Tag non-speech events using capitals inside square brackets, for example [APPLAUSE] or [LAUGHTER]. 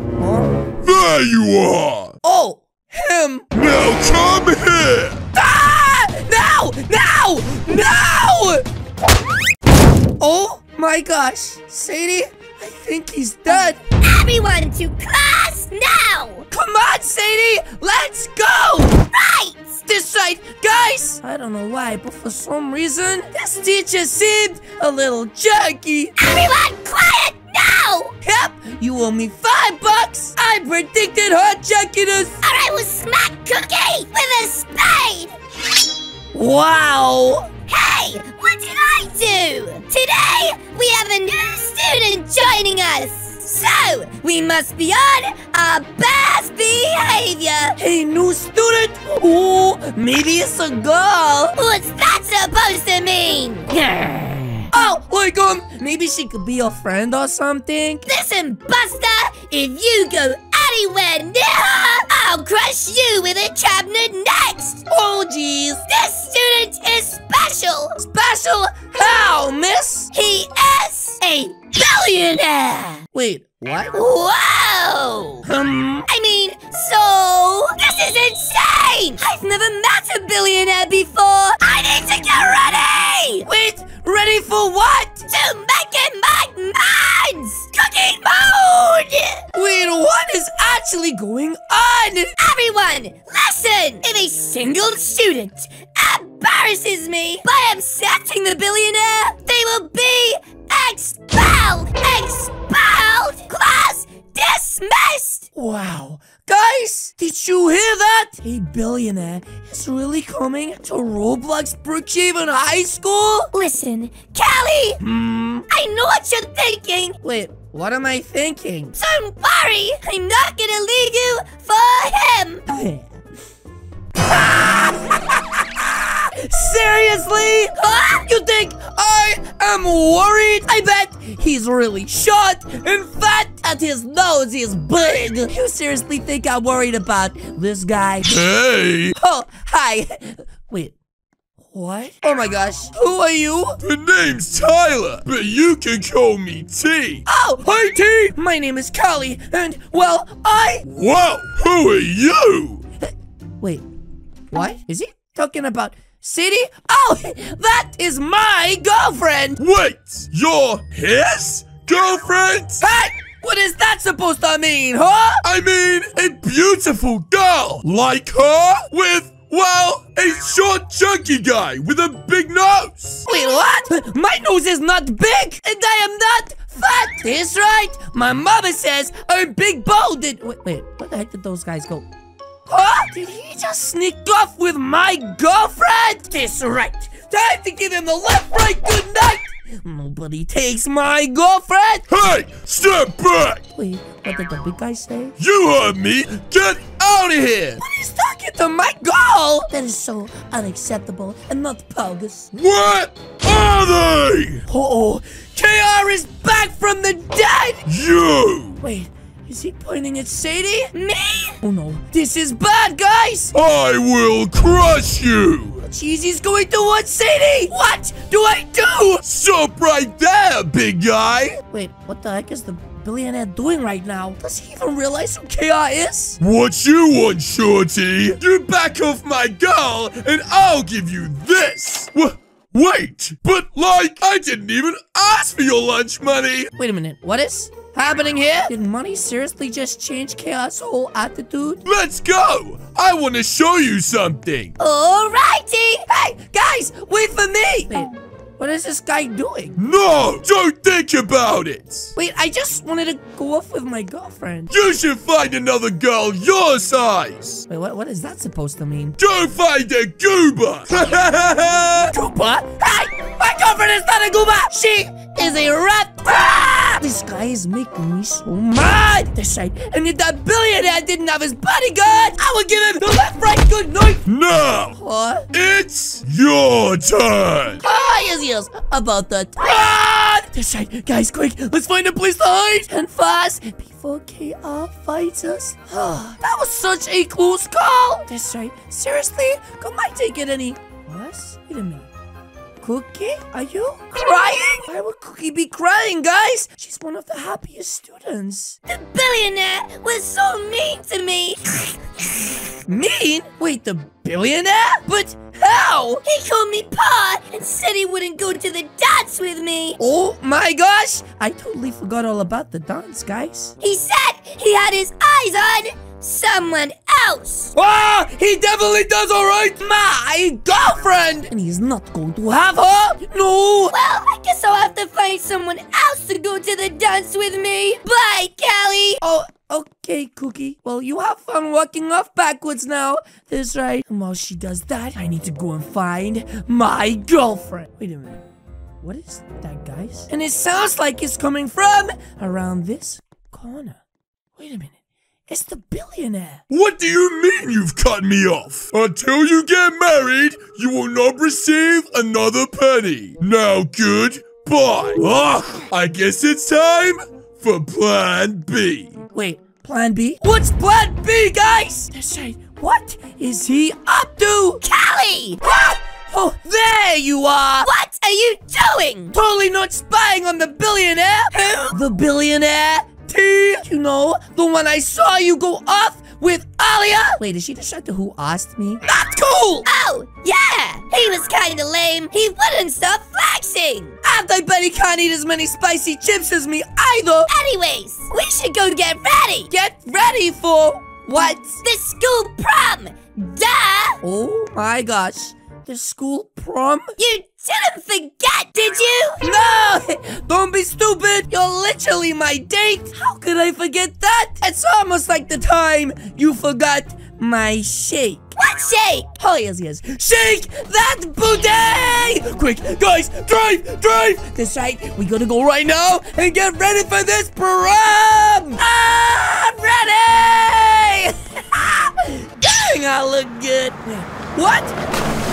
There you are! Oh, him! Now come here! No! No! No! Oh my gosh, Sadie, I think he's dead. Everyone to class now! Come on, Sadie, let's go! Right! This side, guys! I don't know why, but for some reason, this teacher seemed a little jerky. Everyone quiet now! Yep, you owe me five bucks. I predicted her jerkiness. Or I will smack Cookie with a spade! Wow! Hey, what did I do? Today, we have a new student joining us. So, we must be on our best behavior. A new student? Oh, maybe it's a girl. What's that supposed to mean? [LAUGHS] Oh, like, um, maybe she could be a friend or something. Listen, Buster, if you go anywhere near her, I'll crush you with a cabinet next. Oh, jeez. This student is special. Special how, miss? He is a billionaire. Wait, what? what? Um, I mean, so this is insane! I've never met a billionaire before. I need to get ready wait, ready for what? to make it my man's cooking mode. Wait, what is actually going on? Everyone, listen! If a single student embarrasses me by upsetting the billionaire, they will be expelled! Expelled! Class dismissed! Wow. Guys, did you hear that? A billionaire is really coming to Roblox Brookhaven High School? Listen, Callie! Hmm. I know what you're thinking! Wait, what am I thinking? Don't worry! I'm not gonna leave you for him! [LAUGHS] Seriously? Huh? You think I am worried? I bet he's really short and fat and his nose is big. You seriously think I'm worried about this guy? Hey! Oh, hi. Wait. What? Oh my gosh. Who are you? The name's Tyler, but you can call me T. Oh, hi T. My name is Callie, and well, I. Whoa! Who are you? Wait. What? Is he talking about Sadie? Oh, [LAUGHS] that is my girlfriend. Wait! You're his girlfriend? Hey, what is that supposed to mean, huh? I mean, a beautiful girl like her with, well, a short, chunky guy with a big nose. Wait, what? My nose is not big, and I am not fat. That's right. My mother says I'm big balded. Wait, wait, where the heck did those guys go? Huh? Did he just sneak off with my girlfriend? That's right. Time to give him the left, right, good night. Nobody takes my girlfriend. Hey, step back! Wait, what did the big guy say? You heard me! Get out of here! He's talking to my girl. That is so unacceptable and not bogus. What are they? Uh-oh, KR is back from the dead. You! Wait, is he pointing at Sadie? Me? Oh no, this is bad, guys! I will crush you! Cheesy's going towards Sadie! What do I do? Stop right there, big guy! Wait, what the heck is the billionaire doing right now? Does he even realize who KR is? What you want, Shorty? You back off my girl, and I'll give you this! Wha wait, but like, I didn't even ask for your lunch money! Wait a minute, what is happening here? Did money seriously just change Chaos' whole attitude? Let's go! I want to show you something! Alrighty! Hey, guys, wait for me! Wait, what is this guy doing? No! Don't think about it! Wait, I just wanted to go off with my girlfriend. You should find another girl your size! Wait, what, what is that supposed to mean? Go find a goober! [LAUGHS] Gooba? Hey! Girlfriend is not a Gooba! She is a rat! Ah! This guy is making me so mad! That's right. And if that billionaire didn't have his bodyguard, I would give him the left, right, good night! now! What? It's your turn. Ah, yes, yes, about that. Ah! That's right, guys, quick, let's find a place to hide and fast before KR finds us. Ah, that was such a close call. That's right, seriously, come I take it any. What? Wait a minute. Cookie, are you crying? Why would Cookie be crying, guys? She's one of the happiest students. The billionaire was so mean to me. Mean? Wait, the billionaire? But how? He called me Pa and said he wouldn't go to the dance with me. Oh my gosh! I totally forgot all about the dance, guys. He said he had his eyes on someone else. Ah! He definitely does alright! My girlfriend! And he's not going to have her! No! Well, I guess I'll have to find someone else to go to the dance with me. Bye, Callie. Oh, okay, Cookie. Well, you have fun walking off backwards now. That's right. And while she does that, I need to go and find my girlfriend. Wait a minute. What is that, guys? And it sounds like it's coming from around this corner. Wait a minute. It's the billionaire. What do you mean you've cut me off? Until you get married, you will not receive another penny. Now, goodbye. Ah, I guess it's time for plan B. Wait, plan B? What's plan B, guys? That's right. What is he up to? Callie! Ah! Oh, there you are! What are you doing? Totally not spying on the billionaire! Who? The billionaire T! You know, the one I saw you go off with Alia? Wait, is she the shut to who asked me? Not cool! Oh, yeah! He was kinda lame. He wouldn't stop flexing. And I bet he can't eat as many spicy chips as me either! Anyways, we should go get ready. Get ready for what? The school prom. Duh! Oh my gosh. The school prom? You didn't forget, did you? No! [LAUGHS] Don't be stupid! You're literally my date! How could I forget that? It's almost like the time you forgot my shake. What shake? Oh, yes, yes. Shake that booty! Quick, guys, drive, drive! That's right, we gotta go right now and get ready for this prom! I'm ready! [LAUGHS] Dang, I look good. What?